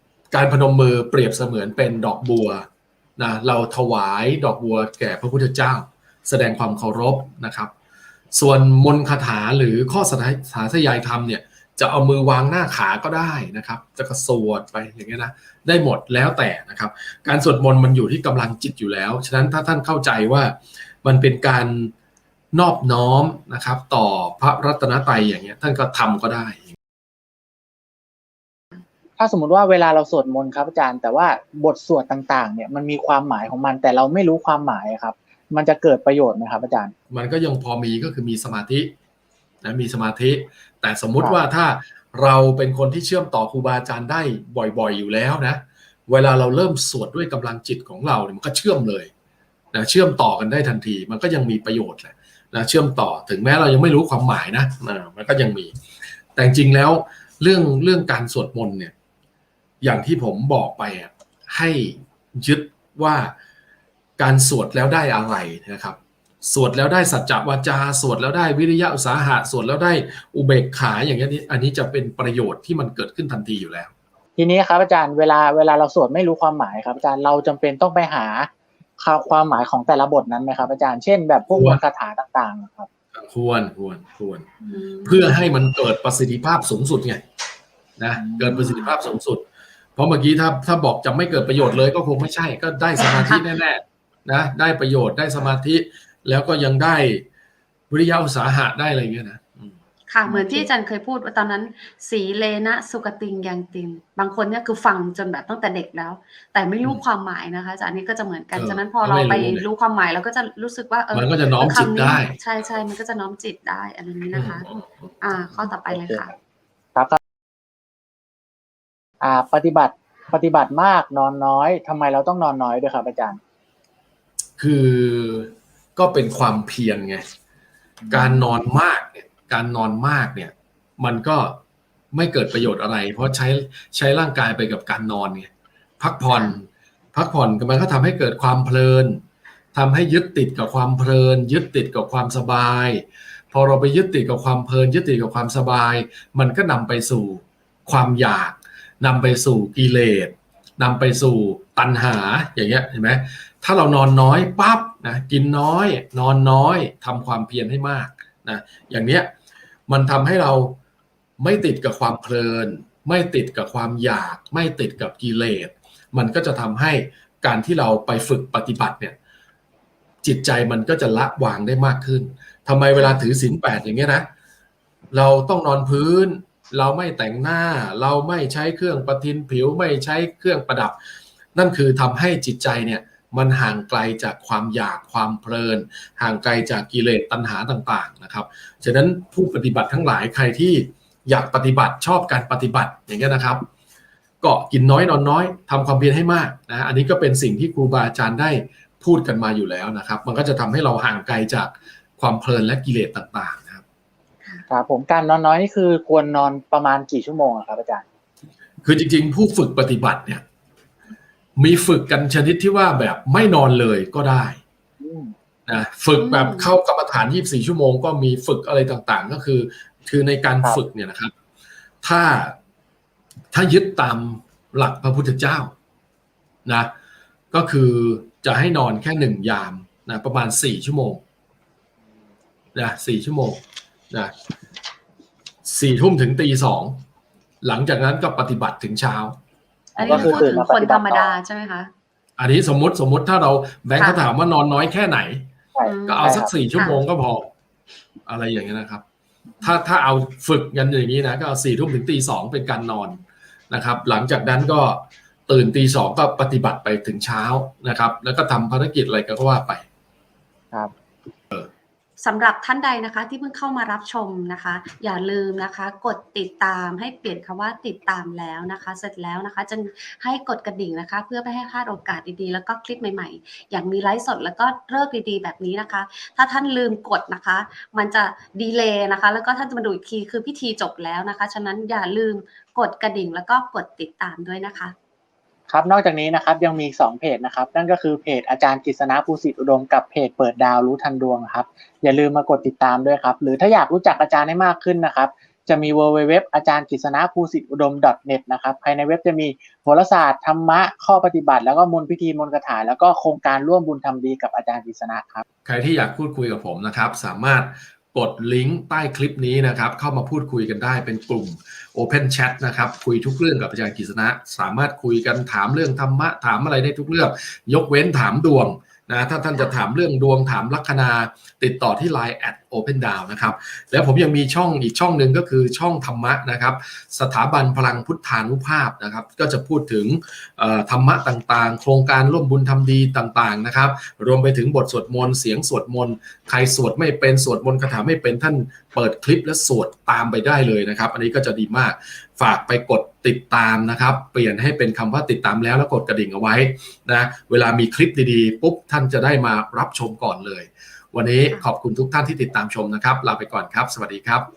การพนมมือเปรียบเสมือนเป็นดอกบัว นะเราถวายดอกบัวแก่พระพุทธเจ้า แสดงความเคารพนะครับ ส่วนมนต์คาถาหรือข้อสาธยายธรรมเนี่ยจะเอามือวางหน้าขาก็ได้นะครับ จะกระสวดไปอย่างเงี้ยนะได้หมดแล้วแต่นะครับ การสวดมนต์มันอยู่ที่กำลังจิตอยู่แล้ว ฉะนั้นถ้าท่านเข้าใจว่ามันเป็นการนอบน้อมนะครับ ต่อพระรัตนตรัยอย่างเงี้ยท่านก็ทำก็ได้ ถ้าสมมติว่าเวลาเราสวดมนต์ครับอาจารย์ แต่ว่าบทสวดต่างๆ เนี่ยมันมีความหมายของมันแต่เราไม่รู้ความหมายครับ มันจะเกิดประโยชน์ไหมครับ อาจารย์ มันก็ยังพอมีก็คือมีสมาธินะมีสมาธิ แต่สมมุติว่าถ้าเราเป็นคนที่เชื่อมต่อครูบาอาจารย์ได้บ่อยๆ อยู่แล้วนะ เวลาเราเริ่มสวดด้วยกำลังจิตของเราเนี่ยมันก็เชื่อมเลยนะเชื่อมต่อกันได้ทันที มันก็ยังมีประโยชน์แหละนะเชื่อมต่อถึงแม้เรายังไม่รู้ความหมายนะนะมันก็ยังมี แต่จริงแล้วเรื่องเรื่องการสวดมนต์เนี่ย อย่างที่ผมบอกไปอะให้ยึดว่าการสวดแล้วได้อะไรนะครับ สวดแล้วได้สัจจวาจา สวดแล้วได้วิริยะอุตสาหะ สวดแล้วได้อุเบกขาอย่างเงี้ยนี่อันนี้จะเป็นประโยชน์ที่มันเกิดขึ้นทันทีอยู่แล้ว ทีนี้ครับอาจารย์เวลาเวลาเราสวดไม่รู้ความหมายครับอาจารย์เราจำเป็นต้องไปหาความหมายของแต่ละบทนั้นไหมครับ อาจารย์เช่นแบบพวกควมรนต์คาถาต่างๆครับควรควรควร เพื่อให้มันเกิดประสิทธิภาพสูงสุดไงนะเกิดประสิทธิภาพสูงสุด เพราะเมื่อกี้ถ้าถ้าบอกจะไม่เกิดประโยชน์เลยก็คงไม่ใช่ก็ได้สมาธิแน่ๆนะได้ประโยชน์ได้สมาธิ แล้วก็ยังได้วิริยะอุตสาหะได้อะไรเงี้ยนะอืมค่ะเหมือนที่อาจารย์เคยพูดว่าตอนนั้น สีเลนะสุกติงยังติงบางคนเนี่ยคือฟังจนแบบตั้งแต่เด็กแล้ว แต่ไม่รู้อืมความหมายนะคะอาจารย์นี่ก็จะเหมือนกันเออฉะนั้นพอก็เราไม่รู้ไปไงรู้ความหมายเราก็จะรู้สึกว่าเออมันก็จะน้อมจิตคำได้ ใช่ใช่มันก็จะน้อมจิตได้อะไรอย่างนี้นะคะ อ่า ข้อต่อไปเลยค่ะครับครับ อ่า ปฏิบัติปฏิบัติมากนอนน้อยทำไมเราต้องนอนน้อยด้วยครับอาจารย์ คือก็เป็นความเพียรไงการนอนมากเนี่ยการนอนมากเนี่ย มันก็ไม่เกิดประโยชน์อะไร เพราะใช้ใช้ร่างกายไปกับการนอนไงพักผ่อน พักผ่อนก็มันก็ทำให้เกิดความเพลินทำให้ยึดติดกับความเพลิน ยึดติดกับความสบาย พอเราไปยึดติดกับความเพลิน ยึดติดกับความสบาย มันก็นำไปสู่ความอยาก นำไปสู่กิเลสนำไปสู่ตัณหาอย่างเงี้ยเห็นไหมถ้าเรานอนน้อยปั๊บนะกินน้อย นอนน้อยทำความเพียรให้มากนะอย่างเนี้ยมันทำให้เราไม่ติดกับความเพลิน ไม่ติดกับความอยาก ไม่ติดกับกิเลสมันก็จะทำให้การที่เราไปฝึกปฏิบัติเนี่ยจิตใจมันก็จะละวางได้มากขึ้นทำไมเวลาถือศีลแปดอย่างเงี้ยนะเราต้องนอนพื้น เราไม่แต่งหน้า เราไม่ใช้เครื่องประทินผิวไม่ใช้เครื่องประดับ นั่นคือทำให้จิตใจเนี่ยมันห่างไกลจากความอยากความเพลิน ห่างไกลจากกิเลสตัณหาต่างๆนะครับฉะนั้นผู้ปฏิบัติทั้งหลายใครที่อยากปฏิบัติชอบการปฏิบัติอย่างเงี้ยนะครับ ก็กินน้อยนอนน้อยทำความเพียรให้มากนะอันนี้ก็เป็นสิ่งที่ครูบาอาจารย์ได้พูดกันมาอยู่แล้วนะครับ มันก็จะทำให้เราห่างไกลจากความเพลินและกิเลสต่างๆ ครับครับผมการนอนน้อยนี่คือควรนอนประมาณกี่ชั่วโมงอะครับอาจารย์ คือจริง ๆ ผู้ฝึกปฏิบัติเนี่ย มีฝึกกันชนิดที่ว่าแบบไม่นอนเลยก็ได้อืมนะฝึกแบบอืมเข้ากรรมฐาน 24 ชั่วโมง ก็มีฝึกอะไรต่างๆ ก็คือ คือในการครับฝึกเนี่ยนะครับ ถ้าถ้ายึดตามหลักพระพุทธเจ้านะก็คือจะให้นอนแค่หนึ่งยามนะประมาณสี่ชั่วโมงนะสี่ชั่วโมง นะสี่ทุ่มถึงตีสองหลังจากนั้นก็ปฏิบัติถึงเช้า อันนี้ก็คือพูดตื่นถึงมาคปนฏิบัติธรรมดาต่อใช่ไหมคะ อันนี้สมมติสมมติถ้าเราแบงค์ค่ะเขาถามว่านอนน้อยแค่ไหนใช่ก็เอาสักใช่ครับสี่ชั่วโมงก็พอ อะไรอย่างเงี้ยนะครับ ถ้าถ้าเอาฝึกกันอย่างนี้นะก็เอาสี่ทุ่มถึงตีสองเป็นการนอนนะครับ หลังจากนั้นก็ตื่นตีสองก็ปฏิบัติไปถึงเช้านะครับ แล้วก็ทำภารกิจอะไรก็ว่าไป สำหรับท่านใดนะคะที่เพิ่งเข้ามารับชมนะคะ อย่าลืมนะคะ กดติดตามให้เปลี่ยนคำว่าติดตามแล้วนะคะ เสร็จแล้วนะคะจะให้กดกระดิ่งนะคะ เพื่อไม่ให้พลาดโอกาสดีๆ แล้วก็คลิปใหม่ๆ อย่างมีไลฟ์สดแล้วก็เลิกดีๆ แบบนี้นะคะ ถ้าท่านลืมกดนะคะ มันจะดีเลย์นะคะ แล้วก็ท่านจะมาดูอีกทีคือพิธีจบแล้วนะคะ ฉะนั้นอย่าลืมกดกระดิ่งแล้วก็กดติดตามด้วยนะคะ ครับนอกจากนี้นะครับยังมีสองเพจนะครับ นั่นก็คือเพจอาจารย์กฤษณะภูสิทธิอุดมกับเพจเปิดดาวรู้ทันดวงครับ อย่าลืมมากดติดตามด้วยครับ หรือถ้าอยากรู้จักอาจารย์ให้มากขึ้นนะครับ จะมี w w w อาจารย์กฤษณะภูสิทธิอุดม .net นะครับภายในเว็บจะมีโหราศาสตร์ธรรมะข้อปฏิบัติ แล้วก็มนต์พิธีมนต์คาถาแล้วก็โครงการร่วมบุญทำดีกับอาจารย์กฤษณะครับใครที่อยากพูดคุยกับผมนะครับ สามารถ กดลิงก์ใต้คลิปนี้นะครับ เข้ามาพูดคุยกันได้เป็นกลุ่ม Open Chat นะครับ คุยทุกเรื่องกับอาจารย์กิษณะ สามารถคุยกันถามเรื่องธรรมะ ถามอะไรได้ทุกเรื่อง ยกเว้นถามดวงนะถ้าท่านจะถามเรื่องดวงถามลัคนา ติดต่อที่ Line at Open Down นะครับ แล้วผมยังมีช่องอีกช่องหนึ่งก็คือช่องธรรมะนะครับ สถาบันพลังพุทธานุภาพนะครับ ก็จะพูดถึงธรรมะต่างๆ โครงการร่วมบุญทำดีต่างๆนะครับ รวมไปถึงบทสวดมนต์เสียงสวดมนต์ใครสวดไม่เป็นสวดมนต์คาถาไม่เป็นท่านเปิดคลิปและสวดตามไปได้เลยนะครับ อันนี้ก็จะดีมากฝากไปกดติดตามนะครับ เปลี่ยนให้เป็นคำว่าติดตามแล้วแล้วกดกระดิ่งเอาไว้นะเวลามีคลิปดีๆ ปุ๊บท่านจะได้มารับชมก่อนเลย วันนี้ขอบคุณทุกท่านที่ติดตามชมนะครับ ลาไปก่อนครับ สวัสดีครับ